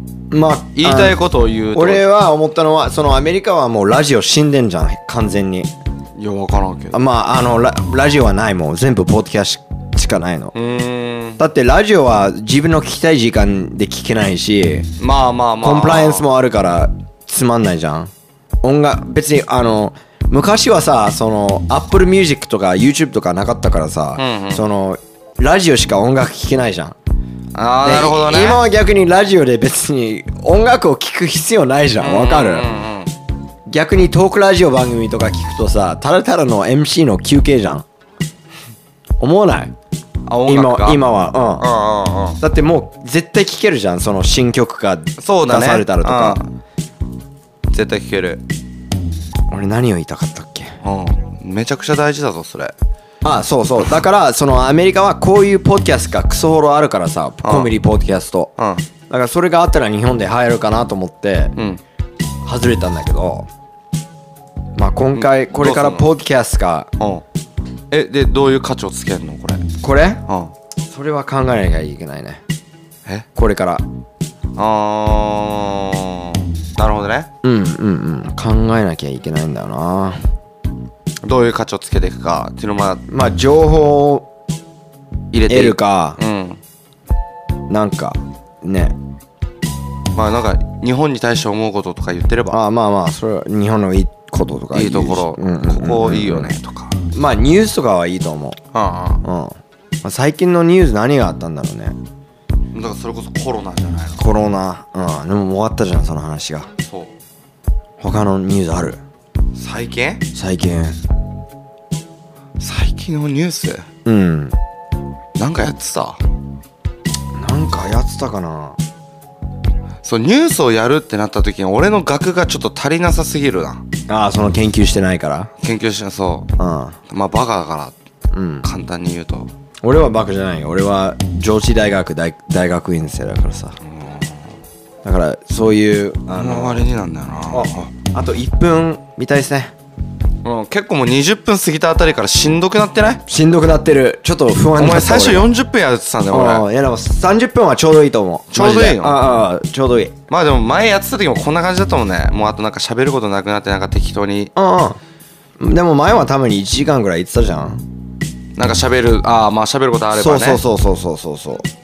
まあ言いたあいことを言うと俺は思ったのはそのアメリカはもうラジオ死んでんじゃん完全にいや分からんけどあまああのララジオはないもん全部ポッドキャストしかないのうーんだってラジオは自分の聞きたい時間で聞けないし、まあまあまあコンプライアンスもあるからつまんないじゃん音楽別にあの昔はさその Apple Music とか YouTube とかなかったからさ、うんうんそのラジオしか音楽聴けないじゃんああでなるほどね今は逆にラジオで別に音楽を聴く必要ないじゃんわかる、うんうんうん逆にトークラジオ番組とか聞くとさただただの MC の休憩じゃん思わないあ音楽今が今はうんうんうんうんだってもう絶対聴けるじゃんその新曲が出そうだねされたらとか、うん絶対聞ける俺何を言いたかったっけうんめちゃくちゃ大事だぞそれあそうそうだからそのアメリカはこういうポッドキャストがクソほどあるからさコメディポッドキャストうだんからそれがあったら日本で入るかなと思ってうん外れたんだけどまあ今回これからどうすんポッドキャストがうんえでどういう価値をつけるのこれうこれんそれは考えなきゃいけないねえこれからあーなるほどねうんうんうん考えなきゃいけないんだよなどういう価値をつけていくかっていうのをまあまあ情報を入れてい得るかうんなんかねまあなんか日本に対して思うこととか言ってればあまあまあそれは日本のいいこととかいい言とうしころうんうんうんうんここいいよねとかまあニュースとかはいいと思ううんううんんまあ、最近のニュース何があったんだろうねだからそれこそコロナじゃないのコロナうんでも終わったじゃんその話がそう他のニュースある最近最近最近のニュースうんなんかやってたなんかやってたかなそうニュースをやるってなった時に俺の額がちょっと足りなさすぎるなああその研究してないか研究してそらうまあバカだかうんうらん簡単に言うと俺はバカじゃないよ俺は上智大学大大学院生だからさだからそういうああのの割になんだよなああと1分みたいですねうん、結構もう20分過ぎたあたりからしんどくなってないしんどくなってるちょっと不お安にな前った最初俺40分やってたんだよあ俺あいやでも30分はちょうどいいと思うちょうどいいマジのでああああちょうどいいまあでも前やってた時もこんな感じだったもんねもうあとなんか喋ることなくなってなんか適当にうんうんでも前は多分1時間ぐらい行ってたじゃん、なんか喋るああまあ喋ることあればそうねそうそうそうそうそうそう